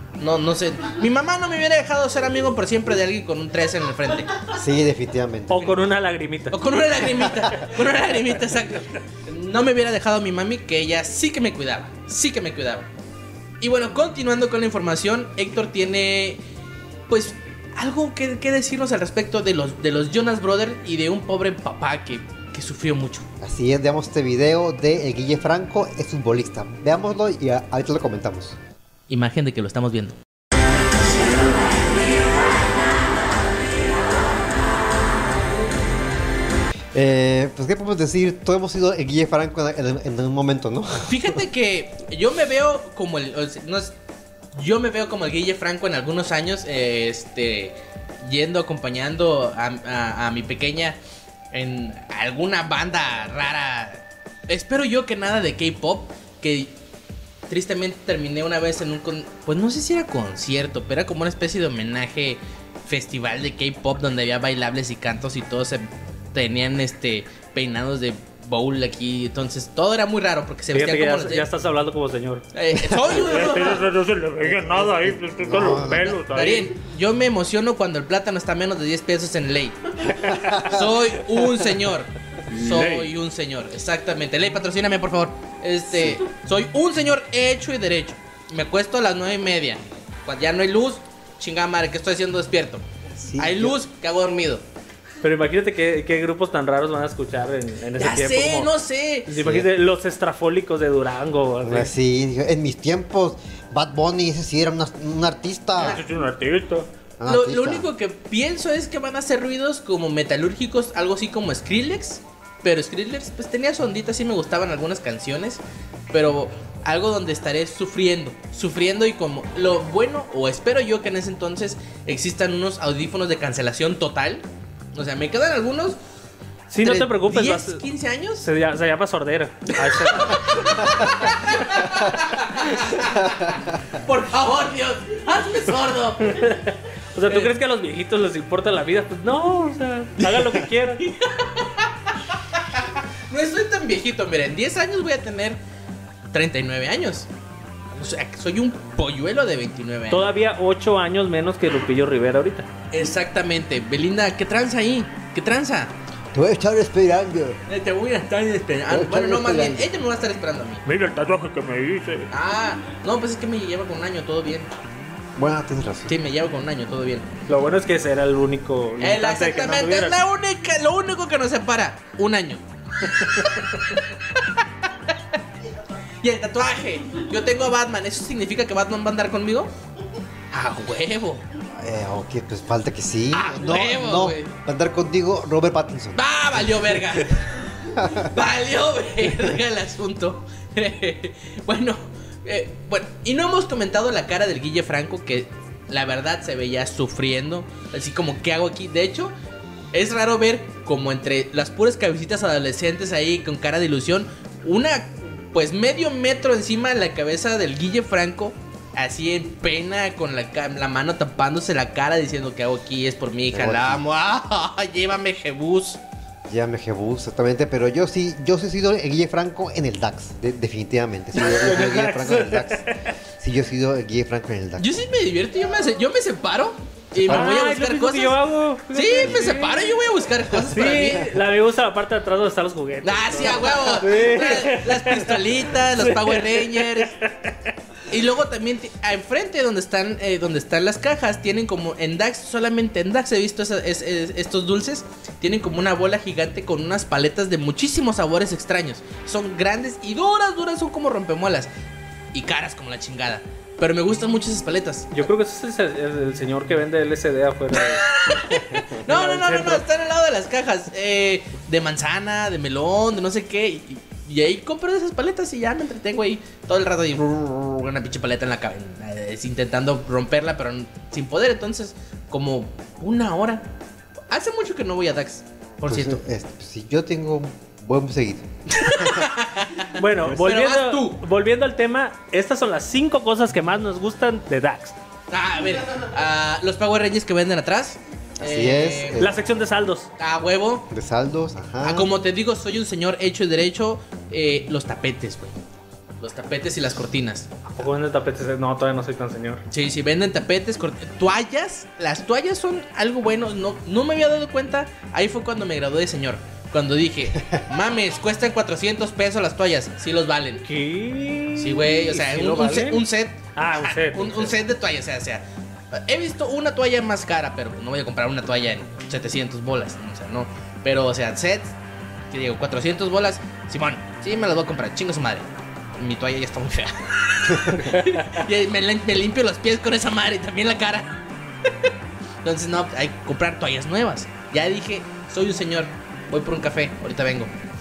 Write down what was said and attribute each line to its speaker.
Speaker 1: No, no sé. Mi mamá no me hubiera dejado ser amigo por siempre de alguien con un 13 en la frente.
Speaker 2: Sí, definitivamente.
Speaker 3: O con una lagrimita.
Speaker 1: O con una lagrimita. Con una lagrimita, exacto. No me hubiera dejado mi mami, que ella sí que me cuidaba. Sí que me cuidaba. Y bueno, continuando con la información, Héctor tiene. Pues. Algo que, que decirnos al respecto de los, de los Jonas Brothers y de un pobre papá que, que sufrió mucho.
Speaker 2: Así es, veamos este video de el Guille Franco, es futbolista. Veámoslo y a- ahorita lo comentamos.
Speaker 1: Imagen de que lo estamos viendo.
Speaker 2: Eh, pues, ¿qué podemos decir? Todos hemos sido el Guille Franco en, en- en un momento, ¿no?
Speaker 1: Fíjate que yo me veo como el. o sea, no es- yo me veo como el Guille Franco en algunos años. eh, este. Yendo, acompañando a, a- a mi pequeña en alguna banda rara. Espero yo que nada de K-pop. Que tristemente terminé una vez en un. con- pues no sé si era concierto, pero era como una especie de homenaje festival de K-pop donde había bailables y cantos y todos se tenían este peinados de bowl aquí. Entonces todo era muy raro porque se
Speaker 3: Fíjate
Speaker 1: vestían
Speaker 3: que
Speaker 1: como
Speaker 3: ya,
Speaker 1: los de-
Speaker 3: ya estás hablando como señor.
Speaker 1: Eh, soy uno.
Speaker 3: No se le veía nada ahí, con los pelos
Speaker 1: Darín, yo me emociono cuando el plátano está a menos de 10 pesos en ley. Soy un señor. Soy
Speaker 3: Ley.
Speaker 1: un señor, exactamente. Ley, patrocíname, por favor. Este, soy un señor hecho y derecho. Me acuesto a las nueve y media. Cuando ya no hay luz, chingada madre, ¿qué estoy haciendo despierto?
Speaker 2: Sí,
Speaker 1: hay
Speaker 2: yo-
Speaker 1: luz, que hago dormido.
Speaker 3: Pero imagínate qué, qué grupos tan raros van a escuchar en, en ese
Speaker 1: Ya
Speaker 3: tiempo.
Speaker 1: sé,
Speaker 3: como-
Speaker 1: no sé.
Speaker 3: Imagínate los estrafólicos de Durango. así.
Speaker 2: Así, dije, en mis tiempos, Bad Bunny, ese sí era una- un
Speaker 1: Ah.
Speaker 2: artista.
Speaker 3: Ese es un artista.
Speaker 2: Un
Speaker 1: Lo,
Speaker 2: artista.
Speaker 1: lo único que pienso es que van a hacer ruidos como metalúrgicos, algo así como Skrillex. Pero Skrillex, pues tenía su ondita, sí me gustaban algunas canciones. Pero algo donde estaré sufriendo, sufriendo y como lo bueno, o espero yo que en ese entonces existan unos audífonos de cancelación total. O sea, me quedan algunos.
Speaker 3: Sí, no
Speaker 1: entre
Speaker 3: te preocupes.
Speaker 1: 10,
Speaker 3: vas-
Speaker 1: 15 años.
Speaker 3: se, llama, se llama sordera. Ahí está.
Speaker 1: Por favor, Dios, hazme sordo.
Speaker 3: O sea, ¿tú crees que a los viejitos les importa la vida? Pues no, o sea, hagan lo que quieran.
Speaker 1: No estoy tan viejito, miren, en 10 años voy a tener 39 años. O sea, que soy un polluelo de 29 años.
Speaker 3: Todavía 8 años menos que Lupillo Rivera ahorita.
Speaker 1: Exactamente. Belinda, ¿qué tranza ahí? ¿Qué tranza?
Speaker 2: Te voy a estar esperando.
Speaker 1: Eh, Te voy a estar esperando. Ah,
Speaker 2: Te voy a
Speaker 1: Bueno, no,
Speaker 2: estar
Speaker 1: más bien,
Speaker 2: esperando.
Speaker 1: ella me va a estar esperando a mí.
Speaker 3: Mira el tatuaje que me hice.
Speaker 1: Ah, no, pues es que me lleva con un año, todo bien.
Speaker 2: Bueno, tienes razón.
Speaker 1: Sí, me lleva con un año, todo bien.
Speaker 3: Lo bueno es que ese era el único.
Speaker 1: Eh, la-
Speaker 3: limitante que no
Speaker 1: exactamente, es
Speaker 3: tuvieras.
Speaker 1: la única, lo único que nos separa. Un año. y el tatuaje. Yo tengo a Batman. ¿Eso significa que Batman va a andar conmigo? A huevo.
Speaker 2: Eh, ok, pues falta que sí.
Speaker 1: Ah,
Speaker 2: no,
Speaker 1: huevo,
Speaker 2: no.
Speaker 1: güey.
Speaker 2: Va a andar contigo Robert Pattinson.
Speaker 1: ¡Va! ¡Valió verga! ¡Valió verga el asunto! bueno, eh, bueno, y no hemos comentado la cara del Guille Franco que la verdad se veía sufriendo. Así como, ¿qué hago aquí? De hecho, es raro ver como entre las puras cabecitas adolescentes ahí con cara de ilusión, una, pues medio metro encima de la cabeza del Guille Franco. Así en pena, con la, ca- la mano tapándose la cara, diciendo que hago aquí, es por mi hija,
Speaker 2: Qué
Speaker 1: la amo, ¡Ah, llévame Jebús.
Speaker 2: Ya me jebú, exactamente. Pero yo sí, yo sí he sido el Guille Franco en el DAX. de- definitivamente. Sí, yo, yo he sido el Guille Franco en el DAX. Sí, yo he sido el Guille Franco en el DAX.
Speaker 1: Yo sí me divierto, yo me, hace- yo me separo y me
Speaker 3: Ah,
Speaker 1: voy a
Speaker 3: es lo mismo
Speaker 1: buscar
Speaker 3: que
Speaker 1: cosas.
Speaker 3: yo hago.
Speaker 1: Sí, me separo, yo voy a buscar cosas para mí.
Speaker 3: Sí, la me gusta la parte de atrás donde están los juguetes.
Speaker 1: Ah, sí, a huevo.
Speaker 3: Sí.
Speaker 1: Las, las pistolitas, los Power Rangers. Y luego también ti- ah, enfrente donde están eh, donde están las cajas tienen como en Dax solamente en Dax he visto esa- es- es- estos dulces tienen como una bola gigante con unas paletas de muchísimos sabores extraños son grandes y duras duras son como rompemuelas y caras como la chingada Pero me gustan mucho esas paletas.
Speaker 3: Yo creo que ese es el, el- el señor que vende LSD afuera. de-
Speaker 1: No,
Speaker 3: afuera
Speaker 1: no,
Speaker 3: del
Speaker 1: no, no, no,
Speaker 3: centro.
Speaker 1: están al lado de las cajas. eh, de manzana, de melón, de no sé qué. Y, y ahí compro esas paletas y ya me entretengo ahí todo el rato. ahí, con una pinche paleta en la cabeza. Intentando romperla, pero n- sin poder. Entonces, como una hora. Hace mucho que no voy a Dax, por
Speaker 2: Pues,
Speaker 1: cierto.
Speaker 2: eh, este, pues, sí, yo tengo un buen seguido.
Speaker 3: Bueno,
Speaker 1: Pero vas
Speaker 3: volviendo,
Speaker 1: tú.
Speaker 3: volviendo al tema, estas son las cinco cosas que más nos gustan de Dax.
Speaker 1: Ah, a ver, ah, los Power Rangers que venden atrás.
Speaker 2: Así es, eh.
Speaker 3: La sección de saldos.
Speaker 1: A huevo.
Speaker 2: De saldos, ajá.
Speaker 1: Ah, como te digo, soy un señor hecho y derecho. eh, los tapetes, güey. Los tapetes y las cortinas.
Speaker 3: ¿A poco vende tapetes? No, todavía no soy tan señor.
Speaker 1: Sí, sí, venden tapetes, cort- toallas. Las toallas son algo bueno. No, no me había dado cuenta. Ahí fue cuando me gradué de señor. Cuando dije, mames, cuestan 400 pesos las toallas. Sí los valen.
Speaker 3: ¿Qué?
Speaker 1: Sí, güey. O sea,
Speaker 3: ¿Sí
Speaker 1: un,
Speaker 3: lo
Speaker 1: un se-
Speaker 3: valen?
Speaker 1: un set.
Speaker 3: Ah, un
Speaker 1: ajá,
Speaker 3: set,
Speaker 1: Un,
Speaker 3: un
Speaker 1: un
Speaker 3: set.
Speaker 1: set de toallas. O sea, o sea, he visto una toalla más cara, pero no voy a comprar una toalla en 700 bolas. ¿no? O sea, no. Pero, o sea, set, que digo, 400 bolas. Simón, sí me las voy a comprar. Chingo su madre. Mi toalla ya está muy fea. y ahí me, lim- me limpio los pies con esa madre y también la cara. Entonces, no, hay que comprar toallas nuevas. Ya dije, soy un señor. Voy por un café, ahorita vengo.